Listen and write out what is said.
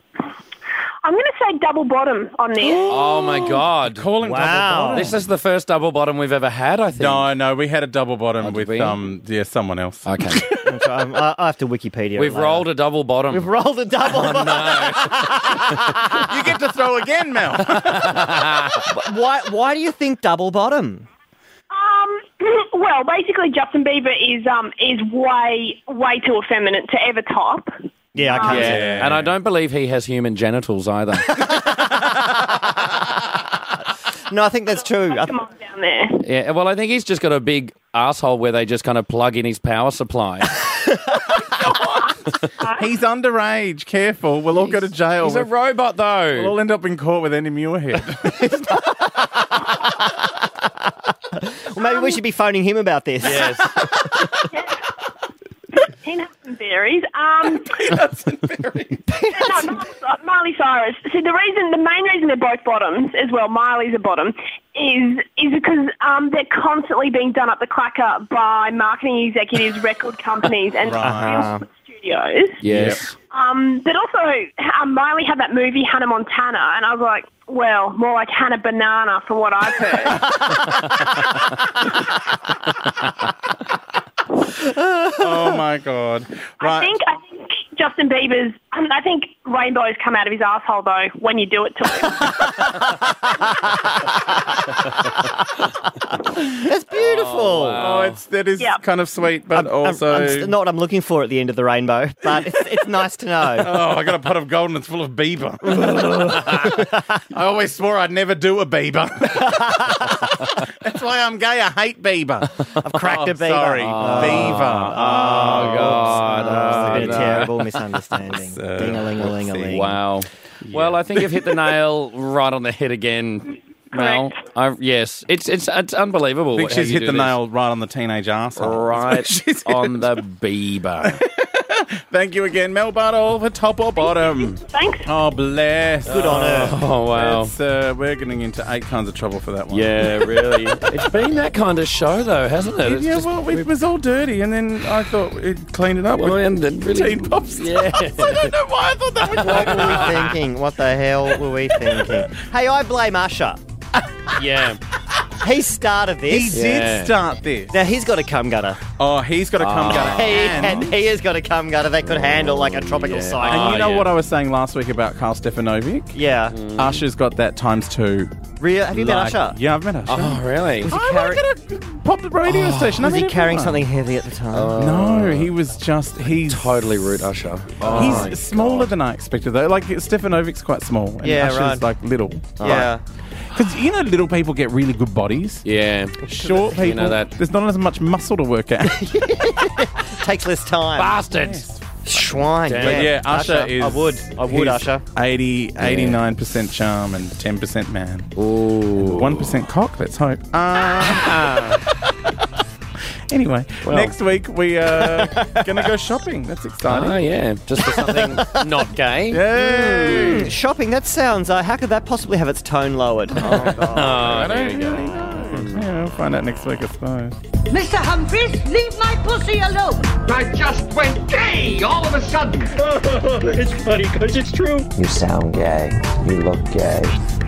I'm going to say double bottom on this. Oh my God. Calling Wow. This is the first double bottom we've ever had, I think. No, no, we had a double bottom with Oh, we? um, yeah, someone else. Okay. So I'm- I, I have to Wikipedia. it We've later. rolled Oh, a double bottom. We've rolled a double. you get to throw again, Mel. why? Why do you think double bottom? Um, well, basically, Justin Bieber is um is way way too effeminate to ever top. Yeah, I can't. yeah. see it. And I don't believe he has human genitals either. No, I think that's true. I, Come on down there. yeah. Well, I think he's just got a big asshole where they just kind of plug in his power supply. He's underage. Careful, we'll all go to jail. He's a We'll robot, though. all end up in court with Andy Muirhead. well, maybe we should be phoning him about this. Yes. Peanuts and berries. Um, no, Miley- Miley Cyrus. See, the reason, the main reason they're both bottoms as well. Miley's a bottom is is because um they're constantly being done up the cracker by marketing executives, record companies, and Right. film Studios. Yes. Um, but also, um, Miley had that movie Hannah Montana, and I was like, well, more like Hannah Banana from what I've heard. oh my god! I think I think Justin Bieber's. I, mean, I think rainbows come out of his asshole though when you do it to him. That's beautiful. Oh, it's that is Yeah. kind of sweet, but I'm- also I'm st- not what I'm looking for at the end of the rainbow, but it's, it's nice to know. Oh, I got a pot of gold and it's full of Bieber. I always swore I'd never do a Bieber. That's why I'm gay. I hate Bieber. I've cracked a Bieber. Sorry, Oh. Bieber. Oh, Oh, God. it's been a terrible misunderstanding. Ding a ling a ling a ling. Wow. Well, I think you've hit the nail right on the head again, Mel. I, yes, it's it's it's unbelievable. I think how she's hit you do the this. nail right on the teenage arsehole. right on the Bieber. Thank you again, Mel Bartle, for top or bottom. Thanks. Oh, bless. Good on her. Oh wow. Uh, we're getting into eight kinds of trouble for that one. Yeah, really. it's been that kind of show, though, hasn't it? It's yeah, just- well, it was all dirty, and then I thought it cleaned it up. Well, with and it really- teen pop stars. Yeah. I don't know why I thought that was What were we thinking? What the hell were we thinking? Hey, I blame Usher. yeah. He started He this. Yeah. did start this. Now he's got a cum gutter. Oh, he's got to come He, gutter. And, and he has got a cum gutter that could handle like a tropical cyclone. and Oh, you know yeah. what I was saying last week about Carl Stefanovic? yeah. Usher's got that times two. Real, have you met Like- Usher? Yeah, I've met Usher. Oh, really? I carry- work at a pop radio station. I Was meet he carrying everyone. something Oh, heavy at the Oh. time? No, he was just he's Totally root Usher. Oh, He's smaller than I expected though. Like Stefanovic's quite small, and Yeah, Usher's right. like little. yeah. Because you know, little people get really good bodies. Yeah. Short people, know that. there's not as much muscle to work out. Takes less time. Bastards. Schwein. Damn. But yeah, Usher, is. I would. I would, he's Usher. 80, 89% charm and 10% man. Ooh. 1% cock, let's hope. Ah. anyway, next week we are going to go shopping. That's exciting. Oh, yeah. Just for something not gay. Yay! Hmm, Shopping, that sounds. Uh, how could that possibly have its tone lowered? Oh, God. Oh, there don't you go. really know. Yeah, we'll find out next week, I suppose. Mr. Humphries, leave my pussy alone. I just went gay all of a sudden. You sound gay. You look gay.